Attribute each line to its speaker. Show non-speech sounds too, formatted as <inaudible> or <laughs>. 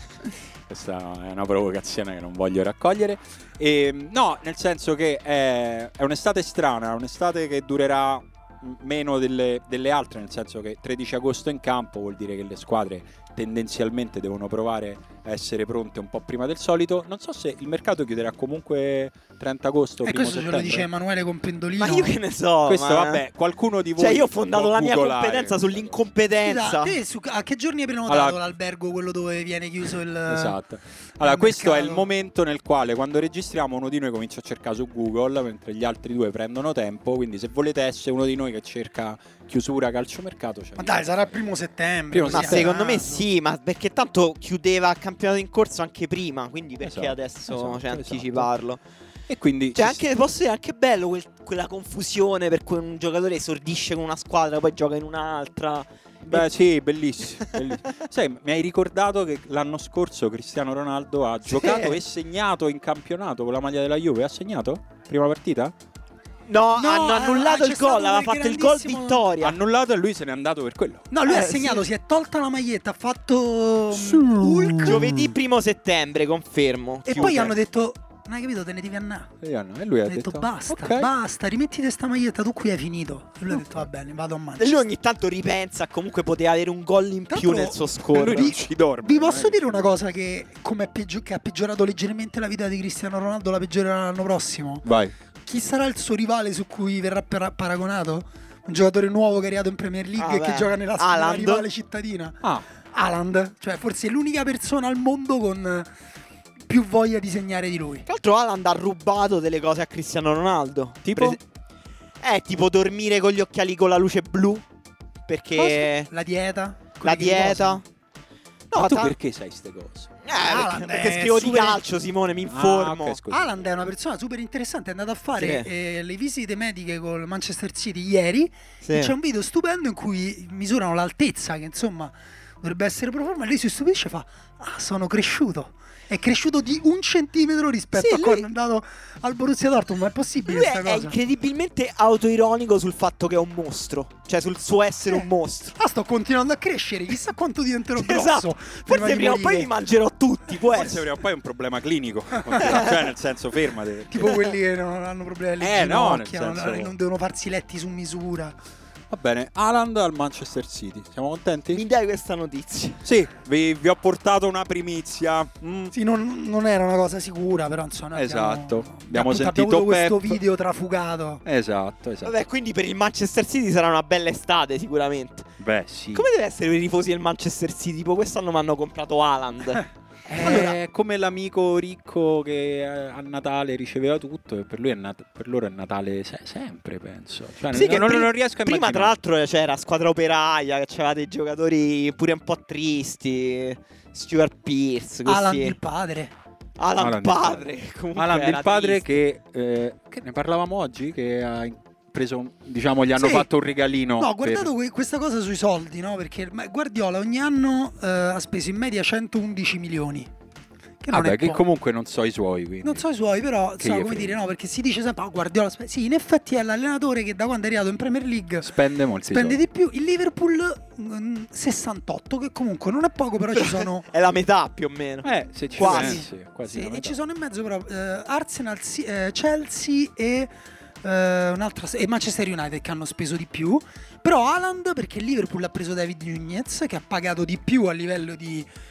Speaker 1: Questa è una provocazione che non voglio raccogliere. E, no, nel senso che è, è un'estate strana, è un'estate che durerà m- meno delle, delle altre, nel senso che 13 agosto in campo vuol dire che le squadre tendenzialmente devono provare a essere pronte un po' prima del solito. Non so se il mercato chiuderà comunque 30 agosto.
Speaker 2: E
Speaker 1: primo
Speaker 2: questo ce lo diciamo
Speaker 1: settembre.
Speaker 2: dice Emanuele Compendolino.
Speaker 3: Ma io che ne so.
Speaker 1: Questo,
Speaker 3: ma- eh.
Speaker 1: vabbè, qualcuno di voi.
Speaker 3: Cioè, io ho
Speaker 1: può
Speaker 3: fondato la mia
Speaker 1: googolare.
Speaker 3: competenza
Speaker 2: Scusa,
Speaker 3: sull'incompetenza.
Speaker 2: te su- a che giorni hai prenotato
Speaker 1: Allora-
Speaker 2: l'albergo, quello dove viene chiuso il...
Speaker 1: Esatto. Allora, questo è il
Speaker 2: mercato.
Speaker 1: momento nel quale quando registriamo uno di noi comincia a cercare su Google, mentre gli altri due prendono tempo. Quindi, se volete essere uno di noi che cerca chiusura calciomercato, c'è
Speaker 2: Ma dai, sarà il primo settembre.
Speaker 1: Primo
Speaker 3: Ma
Speaker 2: così, a
Speaker 1: settembre.
Speaker 3: secondo me
Speaker 2: caso.
Speaker 3: sì, ma perché tanto chiudeva il campionato in corso anche prima, quindi perché
Speaker 1: Esatto,
Speaker 3: adesso
Speaker 1: esatto,
Speaker 3: cioè,
Speaker 1: esatto.
Speaker 3: anticiparlo?
Speaker 1: e quindi
Speaker 3: Cioè,
Speaker 1: ci-
Speaker 3: anche, posso dire, anche bello quel- quella confusione per cui un giocatore esordisce con una squadra, poi gioca in un'altra.
Speaker 1: Beh, sì,
Speaker 2: <laughs>
Speaker 1: bellissimo. bellissimo. Sai, mi hai ricordato che l'anno scorso Cristiano Ronaldo ha giocato e segnato in campionato con la maglia della Juve. Ha segnato? Prima partita?
Speaker 3: No,
Speaker 2: No,
Speaker 3: hanno
Speaker 2: eh,
Speaker 3: annullato
Speaker 2: c'è
Speaker 3: il
Speaker 2: stato
Speaker 3: gol, aveva
Speaker 2: quel
Speaker 3: fatto il gol
Speaker 2: grandissimo- Ah,
Speaker 1: Ha
Speaker 3: vittoria.
Speaker 1: annullato e lui se n'è andato per quello.
Speaker 2: No, lui
Speaker 3: Eh,
Speaker 2: ha segnato,
Speaker 3: sì.
Speaker 2: si è tolta la maglietta, ha fatto mm,
Speaker 1: Su.
Speaker 2: Hulk
Speaker 3: Giovedì primo settembre, confermo.
Speaker 2: e
Speaker 1: Chiude.
Speaker 2: poi hanno detto "Non hai capito, te ne devi andare".
Speaker 1: E lui ha
Speaker 2: Ha detto,
Speaker 1: detto,
Speaker 2: "Basta,
Speaker 1: "Ok".
Speaker 2: basta, rimettiti sta maglietta, tu qui hai finito". E lui ha detto "Va bene, vado a
Speaker 3: E lui
Speaker 2: mangiare".
Speaker 3: ogni tanto ripensa, comunque poteva avere un gol in
Speaker 2: Tra
Speaker 3: più
Speaker 2: l'altro,
Speaker 3: nel suo
Speaker 1: E
Speaker 3: score.
Speaker 1: Lui non ci dorme.
Speaker 2: Vi
Speaker 1: non è
Speaker 2: posso
Speaker 1: che
Speaker 2: dire
Speaker 1: ci
Speaker 2: una
Speaker 1: dorme.
Speaker 2: cosa che, come è peggio- che ha peggiorato leggermente la vita di Cristiano Ronaldo, la peggiorerà l'anno prossimo?
Speaker 1: Vai.
Speaker 2: Chi sarà il suo rivale su cui verrà para- paragonato? Un giocatore nuovo che è arrivato in Premier League
Speaker 3: Ah,
Speaker 2: e che
Speaker 3: beh.
Speaker 2: gioca nella sua
Speaker 3: Haaland.
Speaker 2: rivale cittadina?
Speaker 1: Ah,
Speaker 2: Haaland, cioè forse è l'unica persona al mondo con più voglia di segnare di lui.
Speaker 3: Tra l'altro Haaland ha rubato delle cose a Cristiano Ronaldo.
Speaker 1: Tipo?
Speaker 3: eh, tipo dormire con gli occhiali con la luce blu. Perché
Speaker 2: La dieta,
Speaker 3: la
Speaker 2: quelle che
Speaker 3: dieta.
Speaker 2: riposano.
Speaker 3: No,
Speaker 1: ma tu
Speaker 3: ta-
Speaker 1: perché sai queste cose?
Speaker 3: Eh,
Speaker 2: Haaland
Speaker 3: perché, perché
Speaker 2: è
Speaker 3: scrivo di
Speaker 2: super-
Speaker 3: calcio, Simone, mi informo.
Speaker 1: Ah, ok, scusa.
Speaker 2: Haaland è una persona super interessante, è andata a fare
Speaker 3: Sì.
Speaker 2: eh, le visite mediche col Manchester City ieri.
Speaker 3: Sì.
Speaker 2: E c'è
Speaker 1: Diciamo
Speaker 2: un video stupendo in cui misurano l'altezza, che insomma dovrebbe essere pro forma, e lui si stupisce e fa, ah, sono cresciuto. È cresciuto di un centimetro rispetto
Speaker 3: Sì,
Speaker 2: a quando è
Speaker 3: lui-
Speaker 2: andato al Borussia Dortmund, ma è possibile
Speaker 3: Lui è,
Speaker 2: questa
Speaker 3: è
Speaker 2: cosa?
Speaker 3: incredibilmente autoironico sul fatto che è un mostro. Cioè, sul suo essere
Speaker 2: Sì.
Speaker 3: un mostro.
Speaker 2: Ah, sto continuando a crescere, chissà quanto diventerò grosso.
Speaker 3: Esatto.
Speaker 2: prima
Speaker 3: Forse
Speaker 2: di
Speaker 3: prima o poi
Speaker 2: morire.
Speaker 3: li mangerò tutti, può
Speaker 1: Forse
Speaker 3: essere.
Speaker 1: prima o poi è un problema
Speaker 3: <laughs>
Speaker 1: clinico. cioè, nel senso, fermate. perché-
Speaker 2: Tipo quelli che non hanno problemi alle
Speaker 1: Eh, no, nel
Speaker 2: ginocchia, non-
Speaker 1: senso-
Speaker 2: non devono farsi i letti su misura.
Speaker 1: Va bene, Haaland al Manchester City. Siamo
Speaker 3: Mi
Speaker 1: contenti?
Speaker 3: dai questa notizia.
Speaker 1: Sì, vi, vi ho portato una primizia. Mm.
Speaker 2: Sì, non, non era una cosa sicura, però insomma. noi
Speaker 1: Esatto. Abbiamo
Speaker 2: appunto
Speaker 1: sentito
Speaker 2: avuto questo
Speaker 1: Pep.
Speaker 2: video trafugato.
Speaker 1: Esatto, esatto.
Speaker 3: Vabbè, quindi per il Manchester City sarà una bella estate, sicuramente.
Speaker 1: Beh, sì.
Speaker 3: Come deve essere per i tifosi del Manchester City? Tipo, quest'anno mi hanno comprato Haaland.
Speaker 1: <laughs> È
Speaker 2: Allora-
Speaker 1: come l'amico ricco che eh, a Natale riceveva tutto e per lui è nat- per loro è Natale se- sempre, penso. Cioè, non, non-
Speaker 3: pri-
Speaker 1: non riesco a
Speaker 3: Prima, tra
Speaker 1: immaginare.
Speaker 3: l'altro, c'era squadra operaia, che c'era dei giocatori pure un po' tristi. Stuart Pierce, così.
Speaker 2: Alan, il padre.
Speaker 3: Alan
Speaker 1: Alan il
Speaker 3: padre.
Speaker 1: padre.
Speaker 3: comunque
Speaker 1: Alan,
Speaker 3: era
Speaker 1: il padre
Speaker 3: triste.
Speaker 1: che, eh, che ne parlavamo oggi, che ha preso, diciamo, gli hanno
Speaker 2: Sì.
Speaker 1: fatto un regalino.
Speaker 2: No, ho
Speaker 1: per-
Speaker 2: guardato que- questa cosa sui soldi, no? Perché ma Guardiola ogni anno eh, ha speso in media 111 milioni. Che non
Speaker 1: Vabbè,
Speaker 2: è
Speaker 1: Ah, che
Speaker 2: poco.
Speaker 1: comunque non so i suoi, quindi.
Speaker 2: Non so i suoi, però
Speaker 1: Che
Speaker 2: so
Speaker 1: gli
Speaker 2: come
Speaker 1: frega.
Speaker 2: dire, no? Perché si dice sempre, ah, Guardiola. spe-". Sì, in effetti è l'allenatore che da quando è arrivato in Premier League
Speaker 1: Spende molti
Speaker 2: spende
Speaker 1: soldi.
Speaker 2: di più. Il Liverpool mm, 68, che comunque non è poco, però
Speaker 1: <laughs>
Speaker 2: ci sono.
Speaker 3: È la metà più o meno.
Speaker 1: Eh, se ci
Speaker 3: Quasi.
Speaker 1: pensi, quasi
Speaker 2: Sì,
Speaker 1: la
Speaker 2: e
Speaker 1: metà.
Speaker 2: ci sono in mezzo però eh, Arsenal, sì, eh, Chelsea e, eh, un'altra se- e Manchester United che hanno speso di più. Però Haaland perché il Liverpool ha preso David Nunez che ha pagato di più a livello di